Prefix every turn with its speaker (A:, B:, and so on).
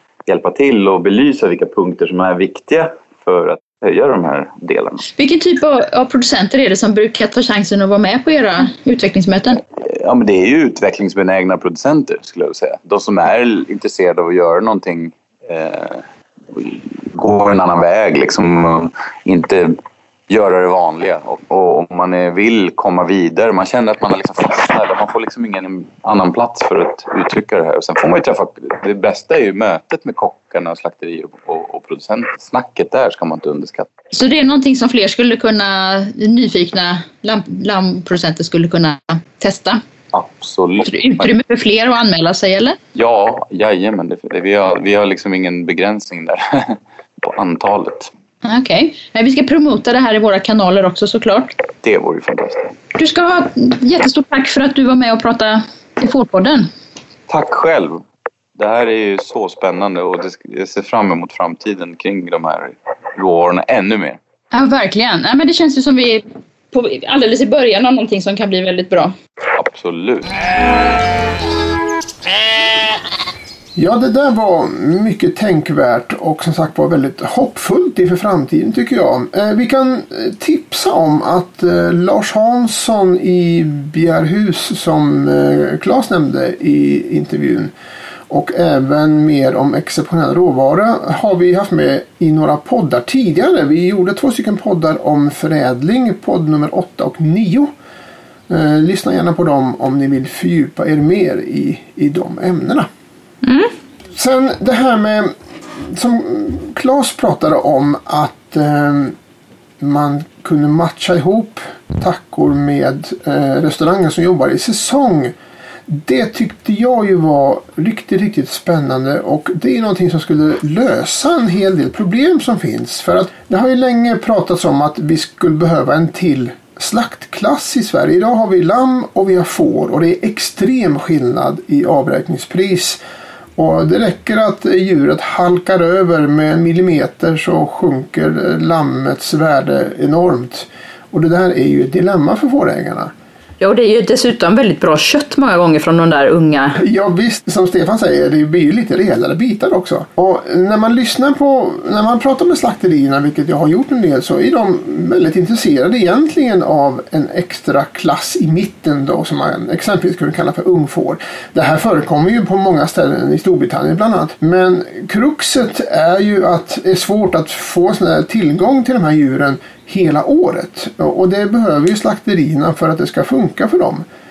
A: hjälpa till och belysa vilka punkter som är viktiga för att höja de här delarna.
B: Vilken typ av producenter är det som brukar ta chansen att vara med på era utvecklingsmöten?
A: Ja, men det är ju utvecklingsbenägna producenter skulle jag säga. De som är intresserade av att göra någonting eh, gå en annan väg liksom. Inte göra det vanliga. Och, och om man vill komma vidare, man känner att man har liksom fastnat, man får liksom ingen annan plats för att uttrycka det här. Och sen får man ju träffa, det bästa är ju mötet med kockarna, slakterier och, och producenter. Snacket där ska man inte underskatta.
B: Så det är någonting som fler skulle kunna, nyfikna lammproducenter skulle kunna testa?
A: Absolut.
B: Utrymme för fler att anmäla sig eller?
A: Ja, jajamän. Det, vi, har, vi har liksom ingen begränsning där på antalet.
B: Okej. Okay. Vi ska promota det här i våra kanaler också såklart.
A: Det vore ju fantastiskt.
B: Du ska ha jättestort tack för att du var med och pratade i Fårpodden.
A: Tack själv. Det här är ju så spännande och jag ser fram emot framtiden kring de här råvarorna ännu mer.
B: Ja, verkligen. Ja, men det känns ju som vi är på, alldeles i början av någonting som kan bli väldigt bra.
A: Absolut.
C: Ja, det där var mycket tänkvärt och som sagt var väldigt hoppfullt inför framtiden tycker jag. Eh, vi kan eh, tipsa om att eh, Lars Hansson i Bjärhus som eh, Claes nämnde i intervjun och även mer om exceptionell råvara har vi haft med i några poddar tidigare. Vi gjorde två stycken poddar om förädling, podd nummer 8 och 9. Eh, lyssna gärna på dem om ni vill fördjupa er mer i, i de ämnena. Mm. Sen det här med som Claes pratade om att eh, man kunde matcha ihop tackor med eh, restauranger som jobbar i säsong. Det tyckte jag ju var riktigt, riktigt spännande och det är någonting som skulle lösa en hel del problem som finns. För att det har ju länge pratats om att vi skulle behöva en till slaktklass i Sverige. Idag har vi lamm och vi har får och det är extrem skillnad i avräkningspris och det räcker att djuret halkar över med en millimeter så sjunker lammets värde enormt. Och det där är ju ett dilemma för fårägarna.
B: Ja, och det är ju dessutom väldigt bra kött många gånger från de där unga.
C: Ja visst, som Stefan säger, det blir ju lite rejälare bitar också. Och när man lyssnar på, när man pratar med slakterierna, vilket jag har gjort en del, så är de väldigt intresserade egentligen av en extra klass i mitten då, som man exempelvis skulle kalla för ungfår. Det här förekommer ju på många ställen i Storbritannien bland annat. Men kruxet är ju att det är svårt att få sån här tillgång till de här djuren hela året. Och det behöver ju slakterierna för att det ska funka för dem.